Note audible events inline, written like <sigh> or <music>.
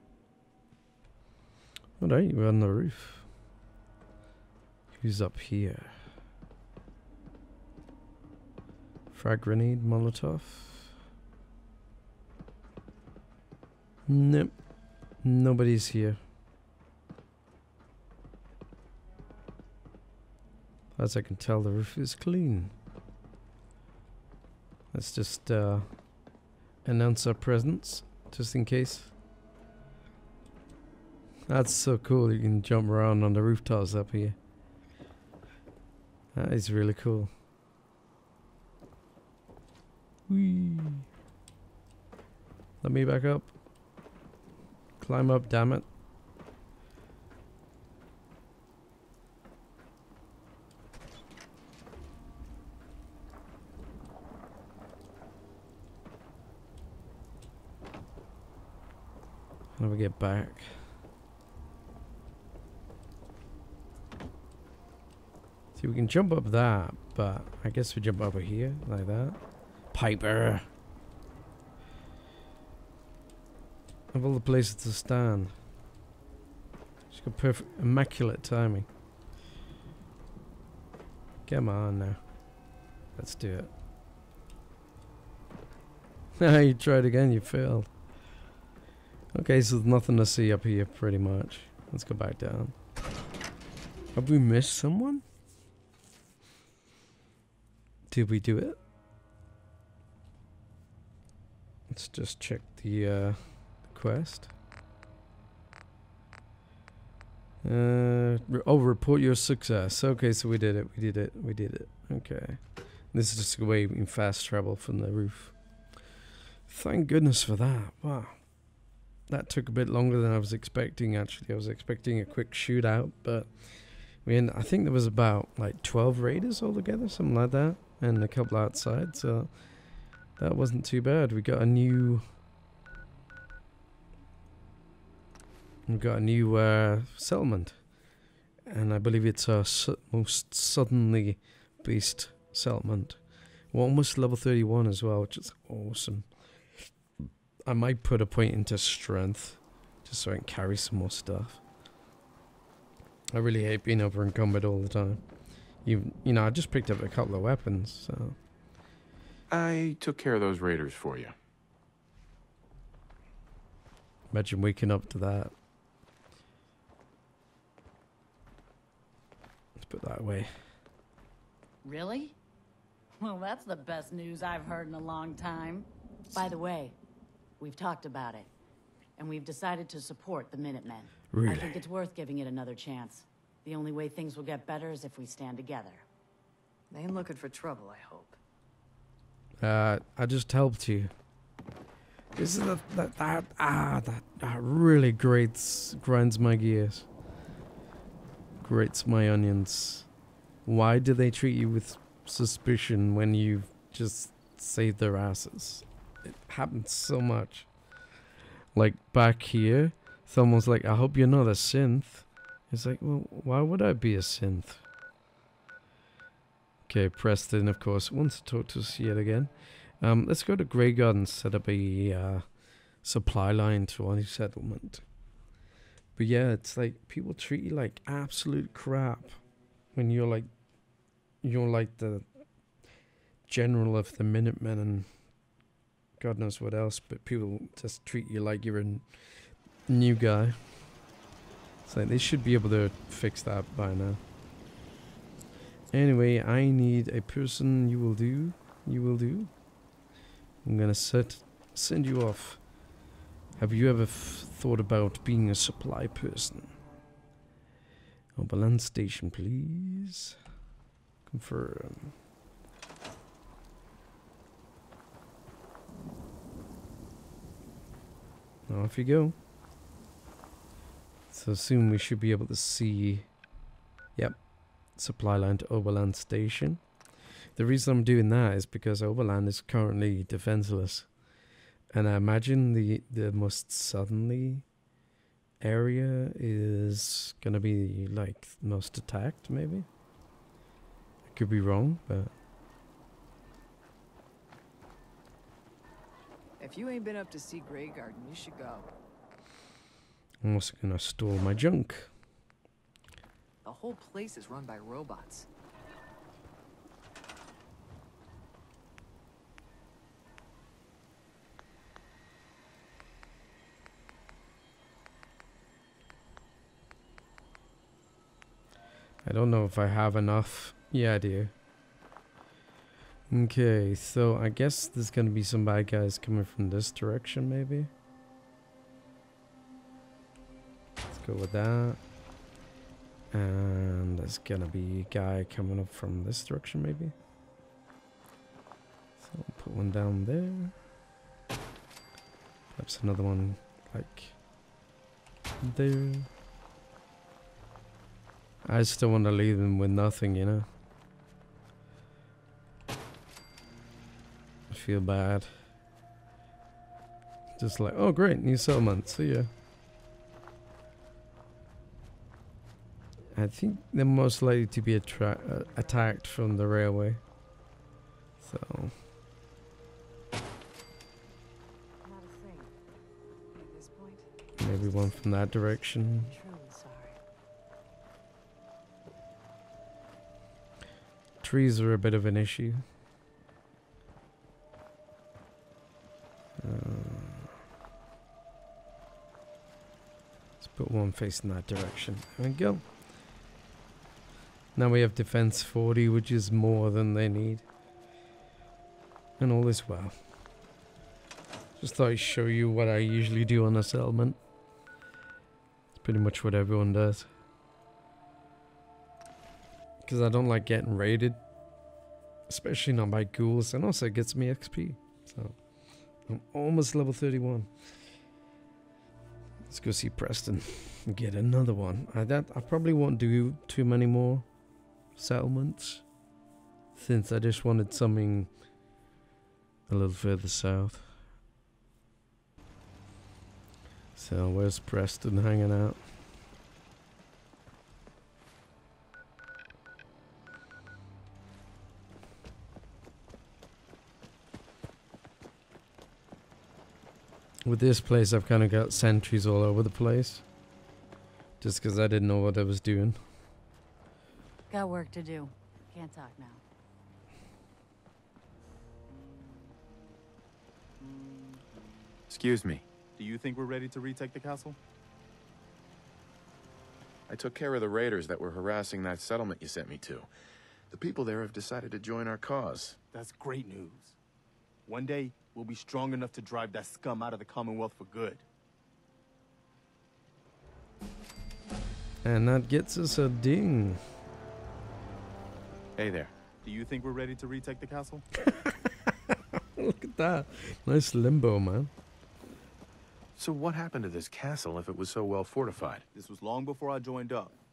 Alright, we're on the roof. Who's up here? Frag grenade, Molotov. Nope. Nobody's here. As I can tell, the roof is clean. Let's just uh, announce our presence, just in case. That's so cool, you can jump around on the rooftops up here. That is really cool. Whee! Let me back up. Climb up, damn it. How do we get back? We can jump up that, but I guess we jump over here, like that. Piper! Of all the places to stand. She's got perfect, immaculate timing. Come on now. Let's do it. <laughs> Now you tried again, you failed. Okay, so there's nothing to see up here, pretty much. Let's go back down. Have we missed someone? Did we do it? Let's just check the uh, quest. Uh, oh, report your success. Okay, so we did it. We did it. We did it. Okay. This is just a way in fast travel from the roof. Thank goodness for that. Wow. That took a bit longer than I was expecting, actually. I was expecting a quick shootout, but we I think there was about like 12 raiders altogether, something like that, and a couple outside, so that wasn't too bad. We got a new We've got a new uh, settlement, and I believe it's our su- most suddenly based settlement. We're almost level 31 as well, which is awesome. I might put a point into strength, just so I can carry some more stuff. I really hate being over encumbered all the time. You, you know, I just picked up a couple of weapons, so I took care of those raiders for you. imagine waking up to that. Let's put that away. Really? Well, that's the best news I've heard in a long time. By the way, we've talked about it, and we've decided to support the Minutemen. Really? I think it's worth giving it another chance. The only way things will get better is if we stand together. They ain't looking for trouble, I hope. Uh, I just helped you. This is the, that that ah that, that really grates grinds my gears. Grates my onions. Why do they treat you with suspicion when you've just saved their asses? It happens so much. Like back here, someone's like, "I hope you're not a synth," It's like, well, why would I be a synth? Okay, Preston, of course, wants to talk to us yet again. Um, let's go to Graygarden and set up a uh, supply line to any settlement. But yeah, it's like people treat you like absolute crap when you're like you're like the general of the Minutemen and God knows what else, but people just treat you like you're a new guy. Like they should be able to fix that by now. Anyway, I need a person. You will do. You will do. I'm gonna set send you off. Have you ever thought about being a supply person? Oberland station, please. Confirm. Off you go. So soon we should be able to see. Yep. Supply line to Oberland Station. The reason I'm doing that is because Oberland is currently defenseless. And I imagine the, the most southerly area is gonna be like most attacked, maybe? I could be wrong, but If you ain't been up to see Graygarden, you should go. I'm also gonna store my junk. The whole place is run by robots. I don't know if I have enough. Yeah, I do. Okay, so I guess there's gonna be some bad guys coming from this direction, maybe. With that. And there's gonna be a guy coming up from this direction, maybe. So put one down there. Perhaps another one like there. I don't want to leave them with nothing, you know. I feel bad. Just like, oh great, new settlement, see ya. I think they're most likely to be uh, attacked from the railway. So, maybe one from that direction. Trees are a bit of an issue. Uh, let's put one facing that direction. There we go. Now we have defense 40, which is more than they need. And all is well. Just thought I'd show you what I usually do on a settlement. It's pretty much what everyone does. Because I don't like getting raided. Especially not by ghouls. And also it gets me XP. So I'm almost level 31. Let's go see Preston and get another one. I, that, I probably won't do too many more settlements. Since I just wanted something a little further south. So where's Preston hanging out? With this place, I've kind of got sentries all over the place. Just because I didn't know what I was doing. Got work to do. Can't talk now. Excuse me. Do you think we're ready to retake the castle? I took care of the raiders that were harassing that settlement you sent me to. The people there have decided to join our cause. That's great news. One day, we'll be strong enough to drive that scum out of the Commonwealth for good. And that gets us a ding. Hey there. Do you think we're ready to retake the castle? <laughs> Look at that. Nice limbo, man. So what happened to this castle if it was so well fortified? This was long before I joined up.